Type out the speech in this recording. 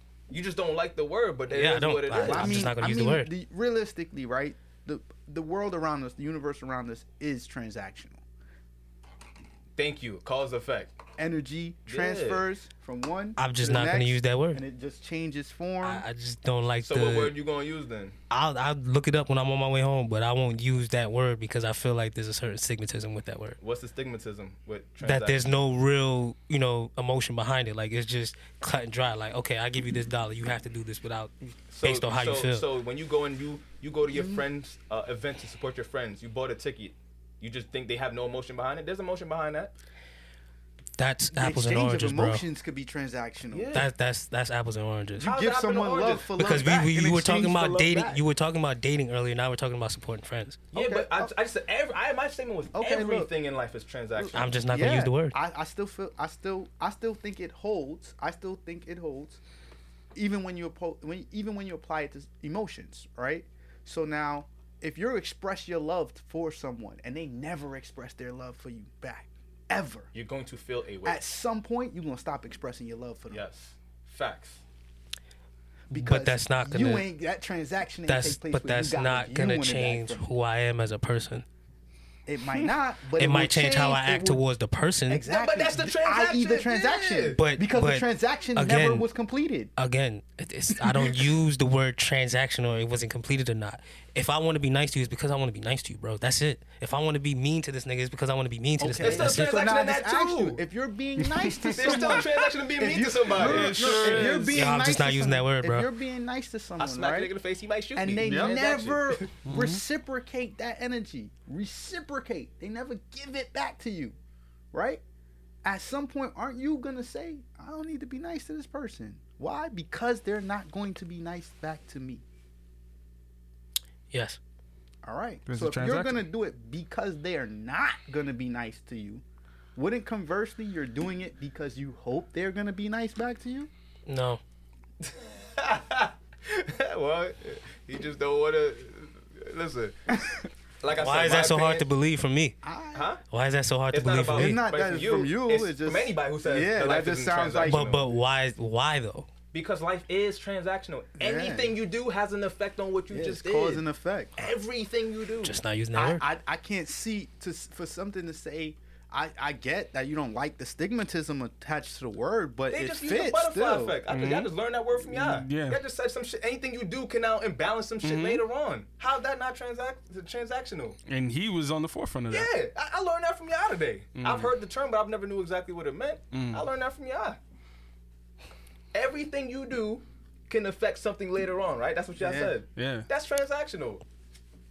You just don't like the word, but that's Yeah, I don't- what it is. I- I'm just not gonna use the word. realistically, right? The the world around us, the universe around us, is transactional. Thank you. Cause effect. Energy transfers from one. I'm just to the not gonna next, use that word. and it just changes form. I, I just don't like So the. what word you gonna use then? I'll, I'll look it up when I'm on my way home, but I won't use that word because I feel like there's a certain stigmatism with that word. What's the stigmatism with That there's transaction? no real, you know, emotion behind it. Like it's just cut and dry. Like okay, I give you this dollar, you have to do this without based on how so, you feel. Mm-hmm. So when you go and you you go to your friends' uh, event to support your friends, you bought a ticket. You just think they have no emotion behind it. There's emotion behind that. that's the apples and exchange oranges, of bro. emotions could be transactional. Yeah. That's that's that's apples and oranges. How's Give that apples and someone love oranges? for love Because we, back we in you were exchange talking for about love dating. back. You were talking about dating earlier. Now we're talking about supporting friends. Yeah, but oh. I, I just said every, I my statement was Okay, look. everything in life is transactional. I'm just not gonna use the word. I, I still feel I still I still think it holds. I still think it holds, even when you appo- when even when you apply it to s- emotions, right? So now, if you express your love for someone and they never express their love for you back, ever, You're going to feel a way. at some point you're gonna stop expressing your love for them Yes, facts. because that's not you gonna- ain't that transaction ain't That's take place but where you that's got what not you gonna wanted back change from who I am as a person. it. It might not, but It, it, will might change, how I it act will- towards the person. Exactly. but that's the I.e. the transaction, transaction. yeah. But- because but the transaction never again- was completed. again, it- it's, I don't use the word transaction or it wasn't completed or not. If I want to be nice to you, it's because I want to be nice to you, bro. That's it. If I want to be mean to this nigga, it's because I want to be mean to this There's nigga. still That's it. transaction now in that just ask too. you, If you're being nice to There's still someone, transaction of being mean you- to somebody. no, no, It sure if you're is. being Yeah, I'm nice just to not using that someone- word, bro. If you're being nice to I someone, smack a nigga in right? the face, he might shoot me. And they Yep. never Mm-hmm. reciprocate that energy. Reciprocate. They never give it back to you, right? At some point, aren't you gonna say, "I don't need to be nice to this person"? Why? Because they're not going to be nice back to me. Yes. All right. There's so a if you're transaction. gonna do it because they are not gonna be nice to you, wouldn't conversely you're doing it because you hope they're gonna be nice back to you? No. well, he just don't want to listen. Like I Why said, is my that so hard to opinion- believe for me? Huh? Why is that so hard It's to not believe for about me? It's not but that it's it's you. from you. It's It's, just from anybody who says yeah. their life that just isn't sounds like transactional. But but why why though? Because life is transactional. Anything you do has an effect on what you Yeah, it's just cause did. and effect. Everything you do. Just not using that I, word. I I can't see to s- for something to say. I, I get that you don't like the stigmatism attached to the word, but they it just use fits the butterfly still. effect. I Mm-hmm. think I just learned that word from y'all. Yeah. Y'all just said some shit. Anything you do can now imbalance some Mm-hmm. shit later on. How's that not transac- transactional? And he was on the forefront of Yeah, that. Mm. I, I learned that from y'all today. I've heard the term, but I've never knew exactly what it meant. I learned that from y'all. Everything you do can affect something later on, right? That's what y'all said. Yeah. That's transactional.